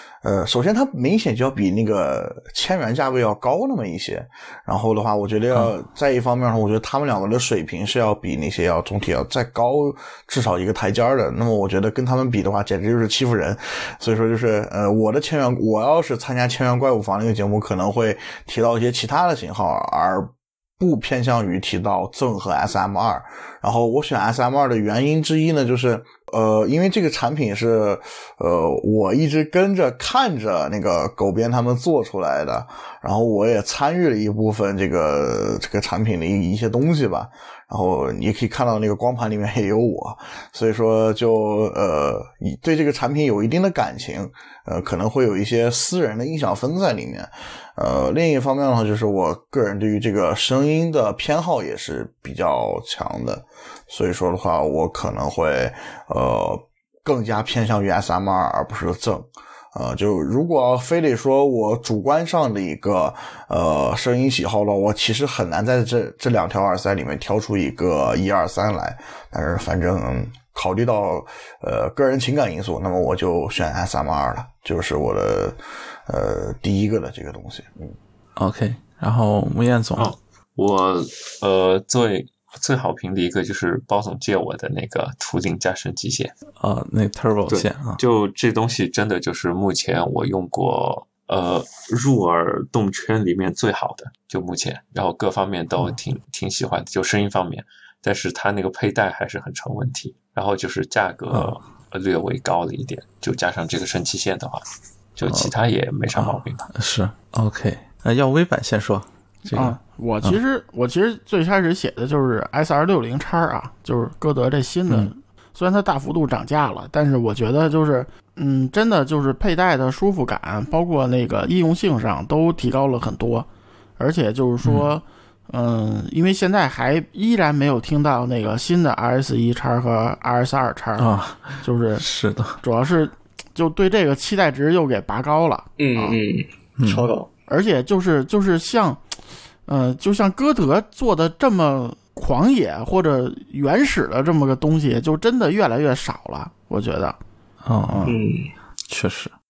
呃，首先它明显就要比那个千元价位要高那么一些，然后的话，我觉得要在一方面的话，我觉得他们两个的水平是要比那些要总体要再高至少一个台阶儿的。那么我觉得跟他们比的话，简直就是欺负人。所以说就是呃，我的千元，我要是参加千元怪物房那个节目，可能会提到一些其他的型号，而不偏向于提到正和 SM 二。然后我选 SM 二的原因之一呢，就是呃，因为这个产品是呃，我一直跟着看着那个狗编他们做出来的，然后我也参与了一部分这个这个产品的一一些东西吧。然后你也可以看到那个光盘里面也有我，所以说就呃以对这个产品有一定的感情，呃可能会有一些私人的印象分在里面。呃，另一方面的话，就是我个人对于这个声音的偏好也是比较强的，所以说的话，我可能会呃更加偏向于 SMR 而不是正。呃，就如果非得说我主观上的一个呃声音喜好了，我其实很难在这这两条耳塞里面挑出一个一二三来。但是反正、嗯考虑到呃个人情感因素，那么我就选 SMR 了，就是我的呃第一个的这个东西。嗯， OK，然后吴彦总，哦我呃最最好评的一个就是包总借我的那个图灵加深机械，呃，那 Turbo 对线啊，就这东西真的就是目前我用过呃入耳动圈里面最好的，就目前，然后各方面都挺、挺喜欢的，就声音方面，但是它那个佩戴还是很成问题，然后就是价格略微高了一点，就加上这个神器线的话，就其他也没啥毛病吧。是 OK，呃，要微版先说这个，啊，我其实、我其实最开始写的就是 S R 六零叉啊，就是歌德这新的，虽然它大幅度涨价了，但是我觉得就是，嗯，真的就是佩戴的舒服感，包括那个易用性上都提高了很多，而且就是说，嗯，因为现在还依然没有听到那个新的 R S 一叉和 R S 二叉，啊，就是是的，主要是就对这个期待值又给拔高了，啊嗯嗯，超高，而且就是就是像，呃，就像歌德做的这么狂野或者原始的这么个东西，就真的越来越少了。我觉得，哦，嗯，嗯，确实，